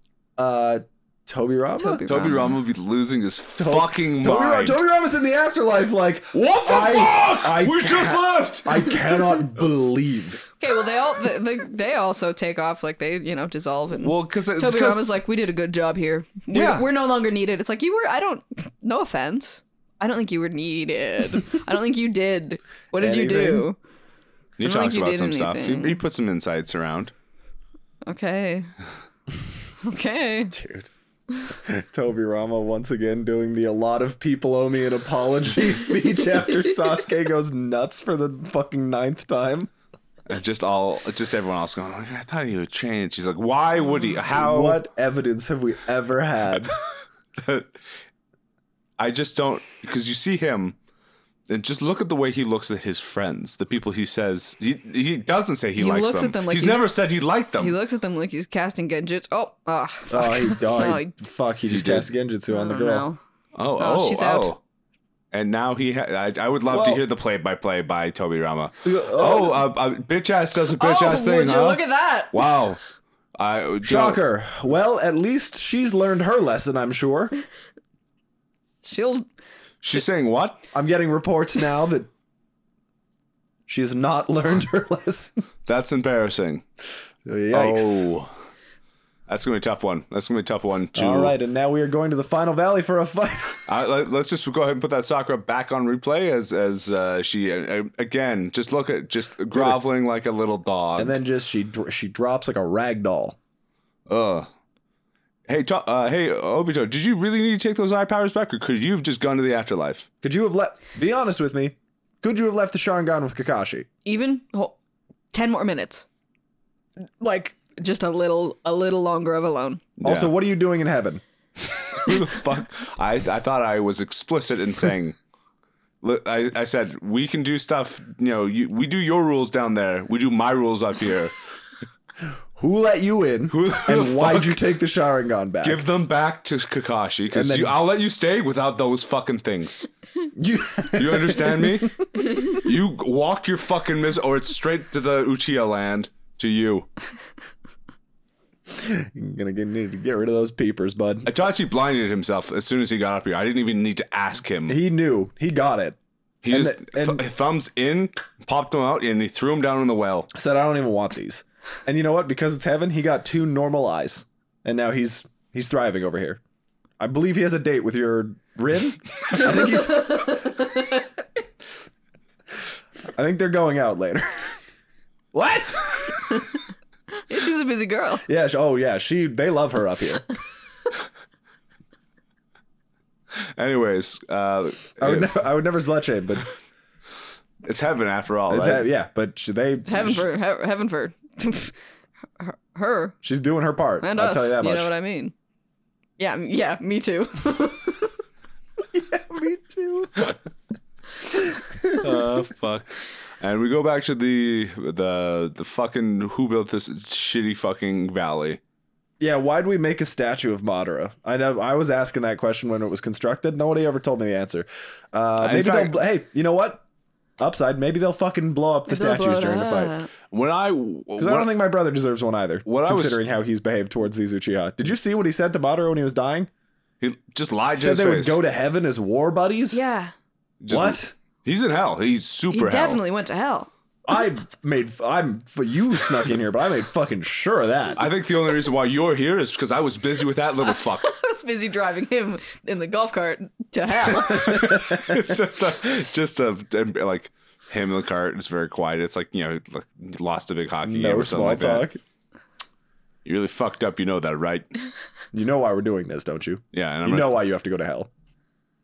Uh, Toby Rama. Toby Toby Ram Rama. will be losing his fucking Rama. mind. Toby Rama's in the afterlife. Like what the I- fuck? I we ca- just left. I cannot believe. Okay, well they all they, they, they also take off like they you know dissolve and well, because Toby Rama's like we did a good job here. We're, Yeah. we're no longer needed. It's like you were. I don't. No offense. I don't think you were needed. I don't think you did. What did you do? You I don't talked think you about did some stuff. He, anything. he put some insights around. Okay. Okay. Dude. Toby Rama once again doing the a lot of people owe me an apology speech after Sasuke goes nuts for the fucking ninth time. And just all, just everyone else going. Like, I thought he would change. He's like, why would he? How? What evidence have we ever had? I just don't. Because you see him, And just look at the way he looks at his friends, the people he says he, he doesn't say he, He likes looks them. at them like he's, he's- never said he liked them. He looks at them like he's casting genjutsu. Oh, ah, fuck. Oh, he Oh, died. he- Fuck, he just did. cast Genjutsu on the Oh, girl. no. oh, Oh, oh, she's oh. out. And now he. Ha- I, I would love to Well- hear the play-by-play by Toby Rama. Oh, Oh, uh, uh, bitch ass does a bitch oh, ass thing, would you huh? look at that? wow. I shocker. Well, at least she's learned her lesson, I'm sure. She'll. She's saying what? I'm getting reports now that she has not learned her lesson. That's embarrassing. Yikes. Oh. That's gonna be a tough one. That's gonna be a tough one too. All right, and now we are going to the final valley for a fight. I, let- let's just go ahead and put that Sakura back on replay as as uh, she uh, again just look at just groveling like a little dog. And then just she dr- she drops like a rag doll. Ugh. Hey, to- uh, hey, Obito, did you really need to take those eye powers back, or could you have just gone to the afterlife? Could you have let? Be honest with me. Could you have left the Sharingan with Kakashi? even ho- 10 more minutes like just a little a little longer of alone Also, Yeah. what are you doing in heaven? Who the fuck? I, I thought I was explicit in saying. Look, I, I said we can do stuff. You know, you, we do your rules down there. We do my rules up here. Who let you in? Who the and why'd fuck- you take the Sharingan back? Give them back to Kakashi because And then- I'll let you stay without those fucking things. you You understand me? you walk your fucking miss, or it's straight to the Uchiha land to you. I'm gonna get, need to get rid of those peepers, bud. Itachi blinded himself as soon as he got up here. I didn't even need to ask him. He knew. He got it. He and just the- and- th- thumbs in, popped him out, and he threw him down in the well. Said, I don't even want these. And you know what? Because it's heaven, he got two normal eyes, and now he's he's thriving over here. I believe he has a date with your Rin. I think he's. I think they're going out later. what? she's a busy girl Yeah. sh- Oh, yeah. She. They love her up here. Anyways, uh, I would. Never, I would never slut shame, but it's heaven after all, it's, right? he- yeah. But she, they. heaven sh- for he- heaven for her- her She's doing her part. and I'll us tell you that much. know what i mean yeah m- yeah me too Me too. Uh, fuck. And we go back to the the the fucking who built this shitty fucking valley. Yeah, why'd we make a statue of Madara? I know I was asking that question when it was constructed. Nobody ever told me the answer. Uh, In maybe fact- they'll. Hey, you know what? Upside, maybe they'll fucking blow up the statues during the fight. When I Because I don't think my brother deserves one either. What I was- considering how he's behaved towards these Uchiha. Did you see what he said to Madara when he was dying? he just lied to Said his they would face. go to heaven as war buddies. yeah Just- what? He's in hell. He's he super hell. definitely went to hell I made. I'm. You snuck in here, but I made fucking sure of that. I think the only reason why you're here is because I was busy with that little fuck. i was busy driving him in the golf cart to hell it's just a, just a like him in the cart. It's very quiet. It's like you know, like lost a big hockey game no or something small like talk. that. You really fucked up. You know that, right? You know why we're doing this, don't you? Yeah, and I'm You like- know why you have to go to hell.